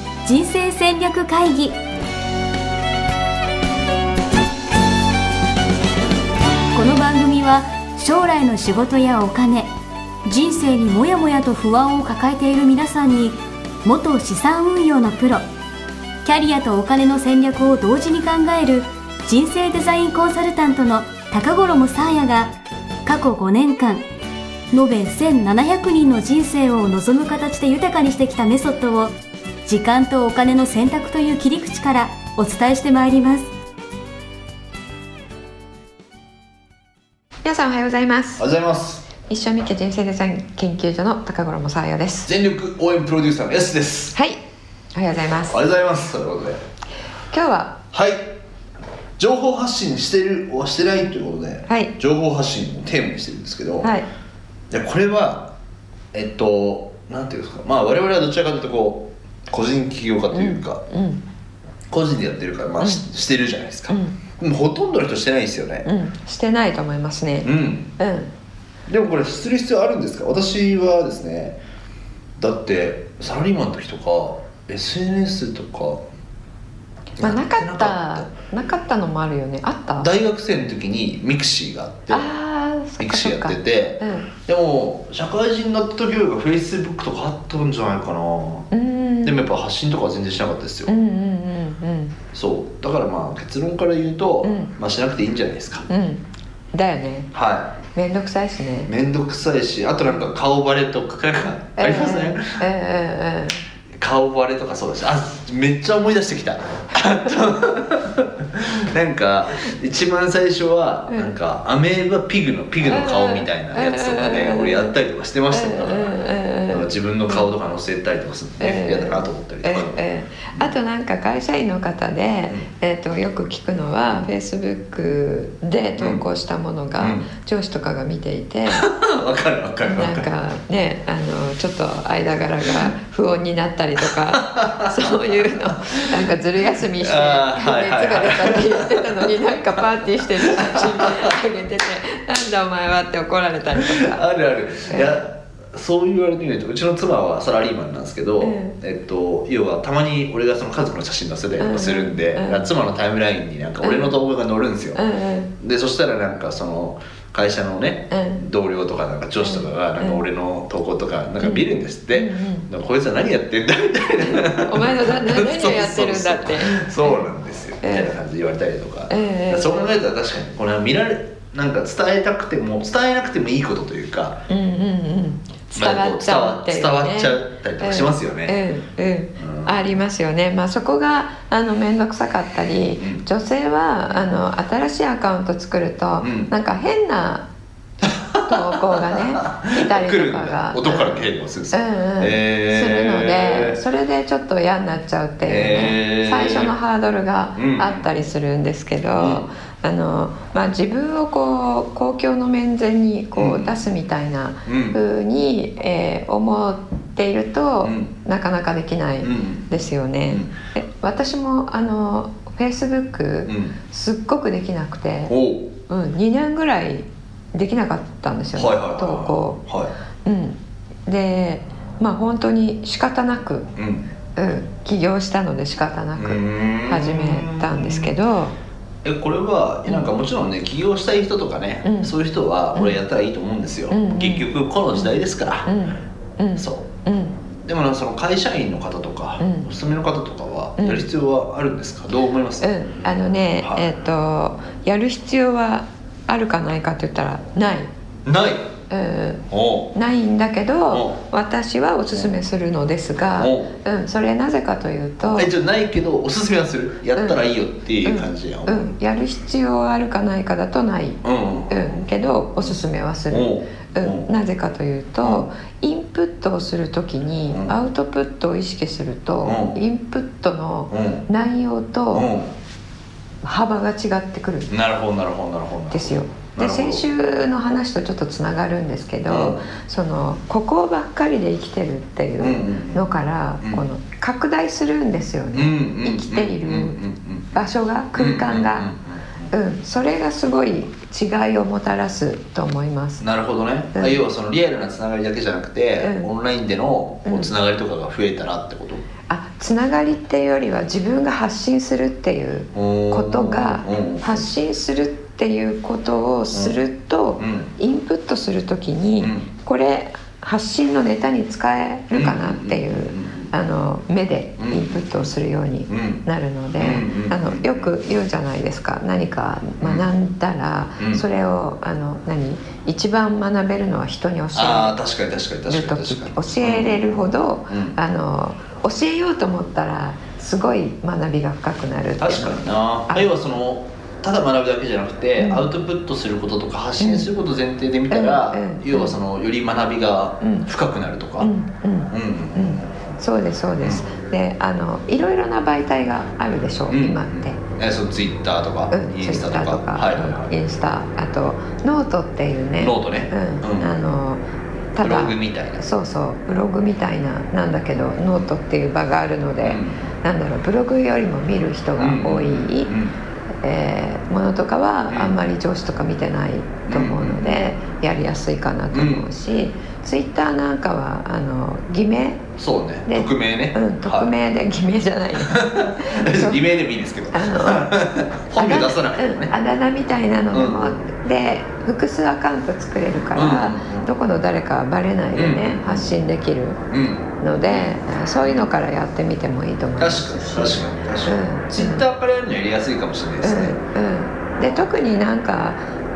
人生戦略会議この番組は将来の仕事やお金人生にもやもやと不安を抱えている皆さんに元資産運用のプロキャリアとお金の戦略を同時に考える人生デザインコンサルタントの高頃もさあやが過去5年間延べ1700人の人生を望む形で豊かにしてきたメソッドを時間とお金の選択という切り口からお伝えしてまいります皆さんおはようございまおすはようございます一生みっけ人生デザイン研究所の高頃もさあやです全力応援プロデューサーの S ですはいおはようございますおはようございますということで今日ははい情報発信してるはしてないということで、はい情報発信をテーマにしてるんですけど、はいでこれはえっとなんていうんですかまあ我々はどちらかというとこう個人起業家というか、うん個人でやってるからまあし,、してるじゃないですか、でもほとんどの人してないんですよねうんしてないと思いますねうんうんでもこれする必要あるんですか私はですねだってサラリーマンの時とか SNS とかまあなかやってたなかったのもあるよねあったたあ大学生の時にミクシーがあってあーそっミかクシそっーやかっててうんでも社会人になった時よりかフェイスブックとかあったんじゃないかな、うんでもやっぱ発信とかは全然しなかったですよ、うんうんうんそうだからまあ結論から言うと、うんまあしなくていいんじゃないですか、うんうんだよねはめんどくさいしいね面倒くさいしあとなんか顔バレとかなんかありますね、ね顔バレとかそうだしあめっちゃ思い出してきたあとなんか一番最初はうんなんか、アメーバピグのピグの顔みたいなやつとかね、うん俺やったりとかしてましたよだから、うんうんうんなんか自分の顔とか載せたりとかするのうね、ん嫌だなと思ったりとえか、えあとなんか会社員の方で、えー、とよく聞くのはフェイスブックで投稿したものが、うん上司とかが見ていて わかるわかるわなんかるかねあのちょっと間柄 が不穏になったりとかそういうのなんかずる休みして熱あーはいはいが出たって言ってたのになんかパーティーしてる写真上げてて「なんだお前は」って怒られたりとか。あるあるいやそう言われてみるとうちの妻はサラリーマンなんですけど、うんえっと、要はたまに俺がその家族の写真載せたりとかするんで、うんうん妻のタイムラインになんか俺の動画が載るんですよ、うんうんでそしたらなんかその会社のね、うん同僚とかなんか上司とかがなんか俺の投稿とかなんか見るんですって、うんうんなんかこいつは何やってんだみたいなお前のなな何をや ってるんだって。そうそうなんですよ、ええみたいな感じで言われたりとか、ええそう考えたら確かにこれ見られなんか伝えたくても伝えなくてもいいことというかうんうんうん伝わっちゃうっていう、ね、伝わっちゃったりとかしますよねうんうん、うんうんありますよね、まあ、そこがあの面倒くさかったり、うん女性はあの新しいアカウント作ると、うんなんか変な投稿が ね来たり来るとんかだが男から警護するんですうんよ、うんえするのえでそれでちょっと嫌になっちゃうっていうね、えー最初のハードルがあったりするんですけど、うんあのまあ、自分をこう公共の面前にこううん出すみたいなうんふうに、えー思っていると、うんなかなかできないうんですよね。え私もあの Facebook うんすっごくできなくて、おううん2年ぐらいできなかったんですよ、ねはいはいはい投稿。はうん、でまあ本当に仕方なく、いうんうん、起業したので仕方なく始始めたんですけどえこれはなんかもちろんね起業したい人とかね、うんそういう人は俺やったらいいと思うんですよ、うん結局この時代ですからう、んうんそうんうでもなんかその会社員の方とか、うんお勤めの方とかはうんやる必要はあるんですか、どう思います、うんあのね、はいえっ、とやる必要はあるかないかって言ったらない、ないうん、おうないんだけどお私はおすすめするのですが、おううん、それなぜかというと、えじゃあないけどおすすめはするやったらいいよっていう感じやんううんん、やる必要はあるかないかだとない、うんうん、けどおすすめはする。おううん、なぜかというと、インプットをするときにうんアウトプットを意識すると、うんインプットのうん内容とうん幅が違ってくるんうんなるほどなるほどなるほどなるほどですよ。でなるほど先週の話とちょっとつながるんですけど、うんそのここばっかりで生きてるっていうんうんうのから、うんこの拡大するんですよね、うんうんうんうんうんうん生きている場所が空間が。うんうんうんうんうん、それがすごい違いをもたらすと思います。なるほどね、うんあ要はそのリアルなつながりだけじゃなくて、うんオンラインでのこううんつながりとかが増えたなってこと、あつながりっていうよりは自分が発信するっていううんことがうん発信するっていうことをすると、うんインプットするときに、うんこれ発信のネタに使えるかなっていう、あの目でうんインプットをするようにうんうんなるので、うんうんあのよく言うじゃないですか何か学んだら、うんそれをあの何一番学べるのは人に教ああえ確かに確かにる確かに時確かに教えれるほど、うんうんあの教えようと思ったらすごい学びが深くなるっていうの確かになあ要はそのただ学ぶだけじゃなくて、うんアウトプットすることとか発信することを前提で見たら、うんうん要はそのより学びがうん深くなるとか、ううんんうんうんうんそうですそうです、であのいろいろな媒体があるでしょう、うん今って。えそのツイッターとか、うん、イツインスタッタとかーとか、はいはいはいインスタあとノートっていうねノートねうんうんあのたブロだグみたいなそうそうブログみたいななんだけどノートっていう場があるので、なんだろうブログよりも見る人が多い、うんうんえーものとかはうんあんまり上司とか見てないと思うので、やりやすいかなと思うし、ツイッターなんかはあの偽名、そうねで匿名ね、うん、匿名で偽名じゃないそう 偽名でもいいですけどあの 本名出さなくてもうねんあだ名みたいなのでも、うで複数アカウント作れるから、うんどこの誰かはバレないでね、うん発信できるうんのでそういうのからやってみてもいいと思い確かまにすし確かに確かうにんツイッターからやるのやりやすいかもしれないですね、うんうん、で特になんか